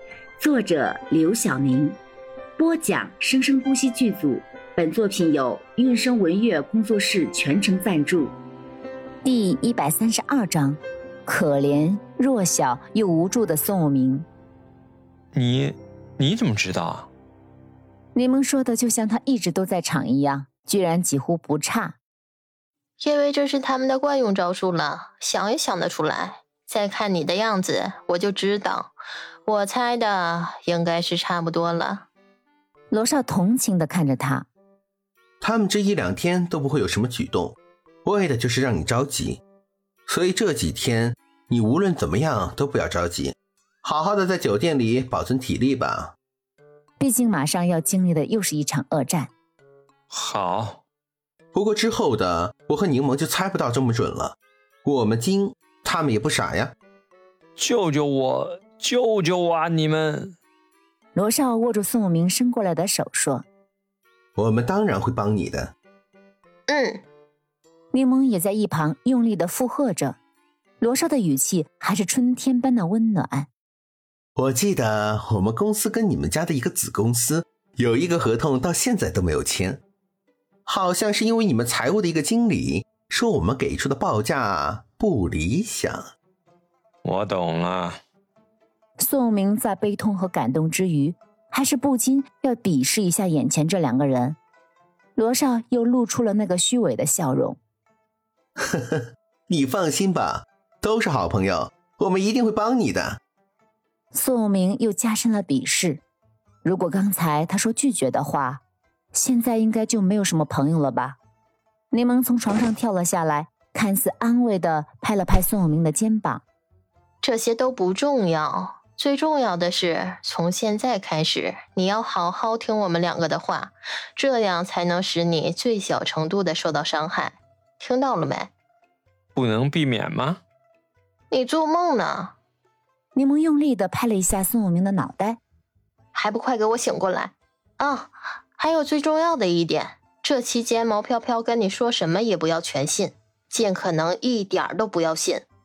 作者刘晓宁，播讲生生不息剧组。本作品由韵声文乐工作室全程赞助。第一百三十二章，可怜、弱小又无助的宋武明。你你怎么知道啊？柠檬说的就像他一直都在场一样，居然几乎不差。因为这是他们的惯用招数了，想也想得出来。再看你的样子，我就知道，我猜的应该是差不多了。罗少同情的看着他，他们这一两天都不会有什么举动，为的就是让你着急。所以这几天你无论怎么样都不要着急，好好的在酒店里保存体力吧。毕竟马上要经历的又是一场恶战。好，不过之后的我和柠檬就猜不到这么准了，我们精，他们也不傻呀。救救我，救救我啊！你们，罗少握住宋武明伸过来的手说我们当然会帮你的。嗯，：“柠檬也在一旁用力的附和着。”罗少的语气还是春天般的温暖。我记得我们公司跟你们家的一个子公司有一个合同到现在都没有签，好像是因为你们财务的一个经理说我们给出的报价不理想。我懂了。宋武明在悲痛和感动之余，还是不禁要鄙视一下眼前这两个人。罗少又露出了那个虚伪的笑容。你放心吧，都是好朋友，我们一定会帮你的。宋武明又加深了鄙视。如果刚才他说拒绝的话，现在应该就没有什么朋友了吧？柠檬从床上跳了下来，看似安慰的拍了拍宋武明的肩膀。这些都不重要，最重要的是从现在开始，你要好好听我们两个的话，这样才能使你最小程度的受到伤害。听到了没？不能避免吗？你做梦呢？柠檬用力的拍了一下宋武明的脑袋。还不快给我醒过来！啊，还有最重要的一点，这期间毛飘飘跟你说什么也不要全信，尽可能一点儿都不要信。